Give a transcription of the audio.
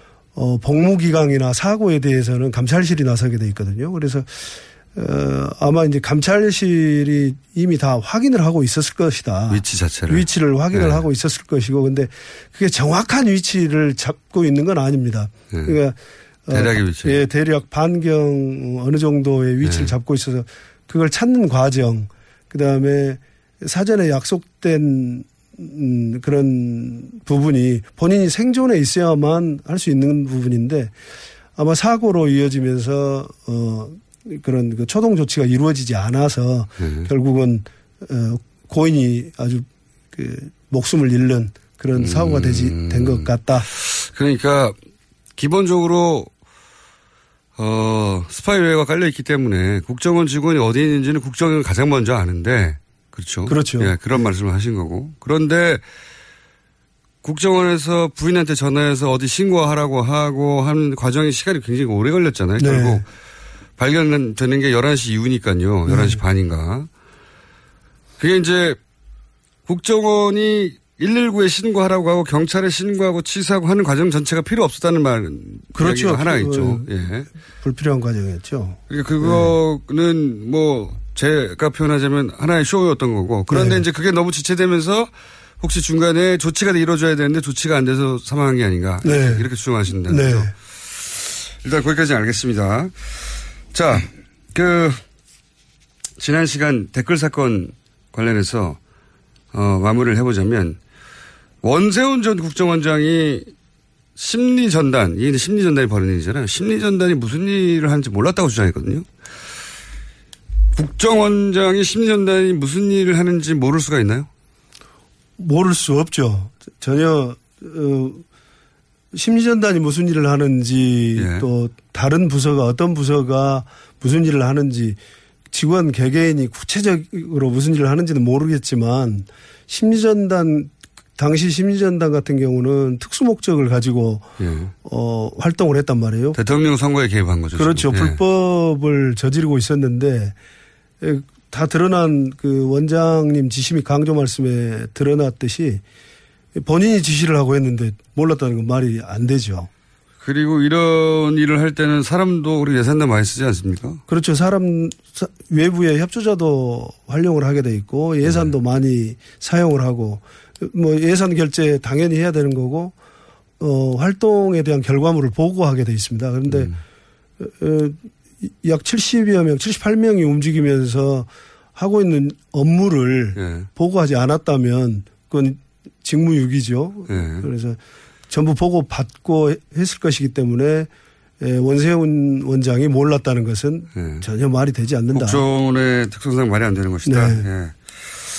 어, 복무기강이나 사고에 대해서는 감찰실이 나서게 돼 있거든요. 그래서 어, 아마 이제 감찰실이 이미 다 확인을 하고 있었을 것이다. 위치 자체를. 위치를 확인을 네. 하고 있었을 것이고 근데 그게 정확한 위치를 잡고 있는 건 아닙니다. 네. 그러니까 어, 대략의 위치. 예, 대략 반경 어느 정도의 위치를 네. 잡고 있어서 그걸 찾는 과정, 그 다음에 사전에 약속된 음, 그런 부분이 본인이 생존에 있어야만 할 수 있는 부분인데 아마 사고로 이어지면서 어 그런 그 초동 조치가 이루어지지 않아서 네. 결국은 어 고인이 아주 그 목숨을 잃는 그런 사고가 되지 된 것 같다. 그러니까 기본적으로 어 스파이웨어가 깔려 있기 때문에 국정원 직원이 어디 있는지는 국정원이 가장 먼저 아는데 그렇죠. 그렇죠. 예, 그런 말씀을 하신 거고 그런데 국정원에서 부인한테 전화해서 어디 신고하라고 하고 하는 과정이 시간이 굉장히 오래 걸렸잖아요. 네. 결국 발견되는 게 11시 이후니까요. 11시 네. 반인가. 그게 이제 국정원이 119에 신고하라고 하고 경찰에 신고하고 취소하고 하는 과정 전체가 필요 없었다는 말 그렇죠. 하나 그, 있죠. 어, 예. 불필요한 과정이었죠. 그러니까 그거는 뭐 제가 표현하자면 하나의 쇼였던 거고 그런데 네. 이제 그게 너무 지체되면서 혹시 중간에 조치가 이루어져야 되는데 조치가 안 돼서 사망한 게 아닌가 네. 이렇게 주장하신다는 네. 거죠. 일단 거기까지 알겠습니다. 자, 그 지난 시간 댓글 사건 관련해서 어, 마무리를 해보자면 원세훈 전 국정원장이 심리 전단, 이게 이제 심리 전단이 벌어진 일이잖아요. 심리 전단이 무슨 일을 하는지 몰랐다고 주장했거든요. 국정원장이 심리 전단이 무슨 일을 하는지 모를 수가 있나요? 모를 수 없죠. 전혀 어, 심리전단이 무슨 일을 하는지 예. 또 다른 부서가 어떤 부서가 무슨 일을 하는지 직원 개개인이 구체적으로 무슨 일을 하는지는 모르겠지만 심리전단 당시 심리전단 같은 경우는 특수 목적을 가지고 예. 어, 활동을 했단 말이에요. 대통령 선거에 개입한 거죠. 그렇죠. 지금. 예. 불법을 저지르고 있었는데 에, 다 드러난 그 원장님 지심이 강조 말씀에 드러났듯이 본인이 지시를 하고 했는데 몰랐다는 건 말이 안 되죠. 그리고 이런 일을 할 때는 사람도 우리 예산도 많이 쓰지 않습니까? 그렇죠. 사람 사- 외부의 협조자도 활용을 하게 돼 있고 예산도 네. 많이 사용을 하고 뭐 예산 결제 당연히 해야 되는 거고 어 활동에 대한 결과물을 보고하게 돼 있습니다. 그런데 음. 어, 약 70여 명, 78명이 움직이면서 하고 있는 업무를 예. 보고하지 않았다면 그건 직무유기죠. 예. 그래서 전부 보고 받고 했을 것이기 때문에 예, 원세훈 원장이 몰랐다는 것은 예. 전혀 말이 되지 않는다. 국정원의 특성상 말이 안 되는 것이다. 네.